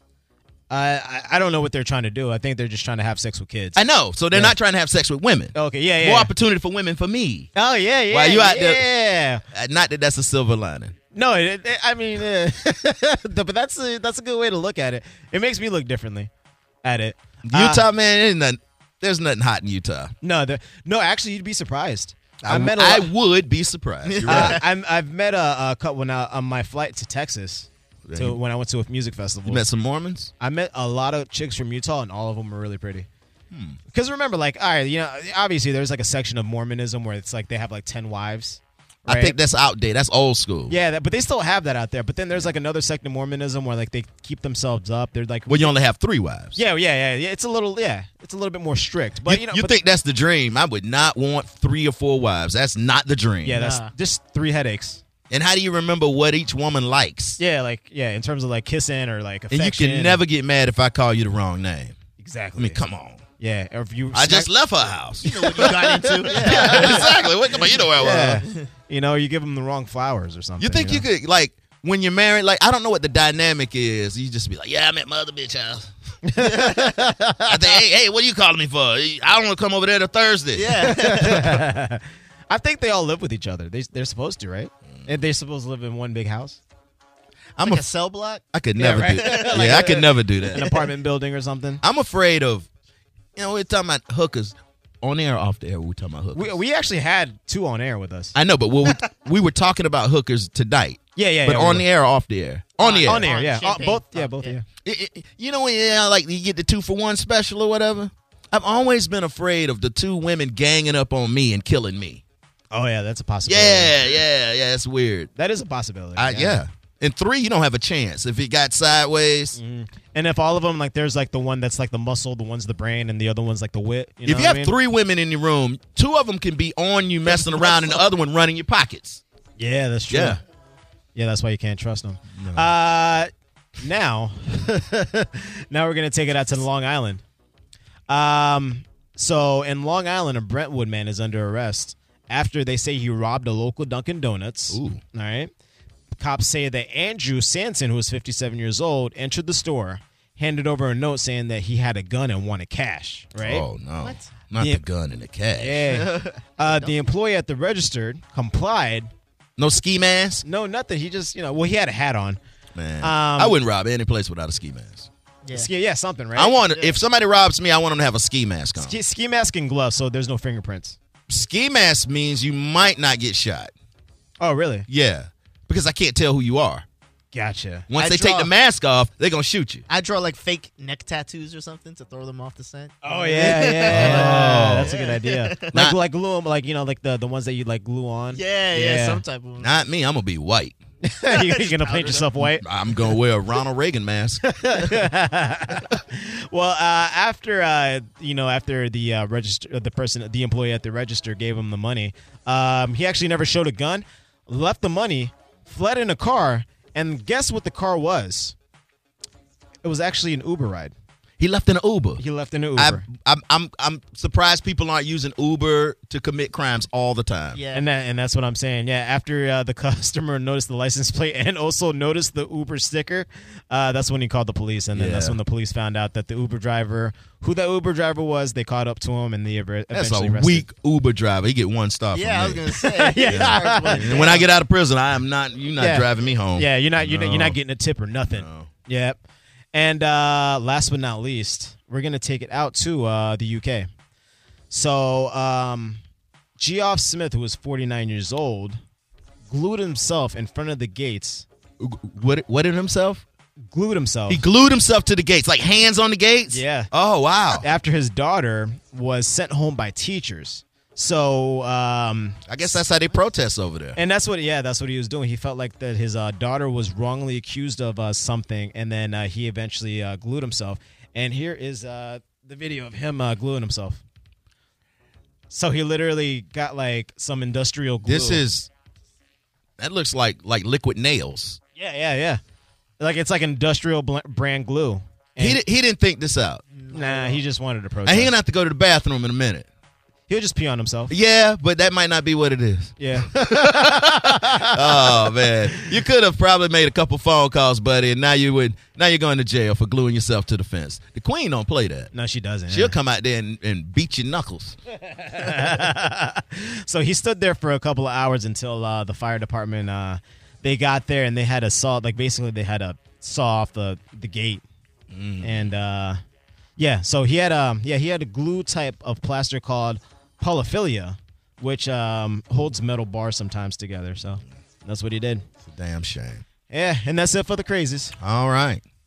Uh, I I don't know what they're trying to do. I think they're just trying to have sex with kids. I know, so they're Yeah. not trying to have sex with women. okay, yeah, yeah. More yeah. opportunity for women for me. oh yeah, yeah. While you out yeah. there- Uh, Not that that's a silver lining. No, it, it- I mean, uh, but that's a, that's a good way to look at it. It makes me look differently at it. Uh, Utah, man, ain't nothing, there's nothing hot in Utah. No, the, no. Actually, you'd be surprised. I, I, w- met a I lot- would be surprised. You're uh, right. I'm, I've met a, a couple when I, on my flight to Texas. Yeah, To you- when I went to a music festival, You met some Mormons? I met a lot of chicks from Utah, and all of them were really pretty. Hmm. Because remember, like, all right, you know, obviously there's like a section of Mormonism where it's like they have like ten wives. I right? think that's outdated. That's old school. yeah, that, but they still have that out there. But then there's like another sect of Mormonism where like they keep themselves up. They're like, Well, you only have three wives. yeah, yeah, yeah, yeah. It's a little, yeah, it's a little bit more strict. But But you, you, know, you but- think that's the dream? I would not want three or four wives. That's not the dream. yeah, that's Nah. just three headaches. And how do you remember what each woman likes? Yeah, like yeah, in terms of like kissing or like and affection. you can never get mad if I call you the wrong name. I exactly. mean, come on. Yeah, or if you I smack- just left her house. You know what you got into. Yeah. exactly. What, come on, you know where I was. yeah. you know, you give them the wrong flowers or something. You think you know? could like when you're married? Like I don't know what the dynamic is. You just be like, yeah, I'm at my other bitch house. I think, hey, hey, what are you calling me for? I don't want to come over there to Thursday. Yeah. I think they all live with each other. They they're supposed to, right? Mm. And they're supposed to live in one big house, I'm a, like a cell block. I could never right. do that. Yeah, I could never do an that. apartment building or something. I'm afraid of, you know, we're talking about hookers. On air or off the air, we're talking about We, hookers. we actually had two on air with us. I know, but what we, we were talking about hookers tonight. Yeah, yeah. but yeah, we on were. the air or off the air? On the air. on air, On yeah, Uh, champagne. both, yeah, both, yeah. It- it- you know, yeah, like you get the two for one special or whatever. I've always been afraid of the two women ganging up on me and killing me. Oh yeah, that's a possibility. Yeah, yeah, yeah. It's weird. that is a possibility. I, yeah. In three, you don't have a chance. If it got sideways, Mm, And if all of them like, there's like the one that's like the muscle, the one's the brain, and the other one's like the wit. You know if what you I have mean? three women in the room, two of them can be on you messing around, and the other one running your pockets. yeah, that's true. Yeah. Yeah, that's why you can't trust them. Uh, now, now we're gonna take it out to Long Island. Um, so in Long Island, a Brentwood man is under arrest after they say he robbed a local Dunkin' Donuts. Ooh. All right. Cops say that Andrew Sanson, who is 57 years old, entered the store, handed over a note saying that he had a gun and wanted cash. Right. Oh no, not Yeah. the gun and the cash. Yeah. Uh, the employee at the register complied. No ski mask, No, nothing. He just, you know, well, he had a hat on. man. Um, I wouldn't rob any place without a ski mask. Yeah. Yeah, yeah something, right? I want if somebody robs me, I want them to have a ski mask on. ski, ski mask and gloves, so there's no fingerprints. ski mask means you might not get shot. Oh, really? Yeah, because I can't tell who you are. Gotcha. Once I they draw- take the mask off, they're gonna shoot you. I draw like fake neck tattoos or something to throw them off the scent. Um, Oh yeah, yeah, yeah. Oh. that's a good idea. Like Not- like glue 'em, like you know, like the the ones that you like glue on. Yeah, yeah, some type of. Not me. I'm gonna be white. you, are gonna paint yourself white. I'm gonna wear a Ronald Reagan mask. Well, uh, after uh, you know, after the uh, register, the person, the employee at the register gave him the money. Um, he actually never showed a gun, left the money, fled in a car, and guess what the car was? It was actually an Uber ride. He left in an Uber. He left in an Uber, I, I'm, I'm, I'm surprised people aren't using Uber to commit crimes all the time. yeah, and that, and that's what I'm saying. Yeah, after uh, the customer noticed the license plate and also noticed the Uber sticker, uh, that's when he called the police, and then that's Yeah. when the police found out that the Uber driver, who that Uber driver was, they caught up to him, and they ever- That's eventually a arrested weak Uber driver. He get one star. yeah. I was from me. gonna say. Yeah. And when I get out of prison, I am not. You're not Yeah. driving me home. Yeah, you're not you're, not, you're not No. getting a tip or nothing. No. Yep. And uh, last but not least, we're gonna take it out to uh, the UK. So um, Geoff Smith, who was 49 years old, glued himself in front of the gates. What? What did himself? Glued himself. He glued himself to the gates, like hands on the gates. Yeah. Oh wow. after his daughter was sent home by teachers. So, um, I guess that's how they protest over there. and that's what, yeah, that's what he was doing. He felt like that his uh, daughter was wrongly accused of uh, something, and then uh, he eventually uh, glued himself. And here is uh, the video of him uh, gluing himself. So he literally got like some industrial glue. This is. That looks like like liquid nails. yeah, yeah, yeah. Like it's like industrial bl- brand glue. He And- Mm. di- he didn't think this out, nah, he just wanted to protest. and he gonna have to go to the bathroom in a minute. He'll just pee on himself. Yeah, but that might not be what it is. Yeah. Oh man, you could have probably made a couple phone calls, buddy, and now you would. Now you're going to jail for gluing yourself to the fence. The queen don't play that. no, she doesn't. yeah. She'll come out there and, and beat your knuckles. So he stood there for a couple of hours until uh, the fire department uh, they got there and they had a saw like basically they had a saw off the the gate and uh, yeah so he had um yeah he had a glue type of plaster called polyphilia which um, holds metal bars sometimes together so that's what he did It's a damn shame. yeah and that's it for the crazies All right,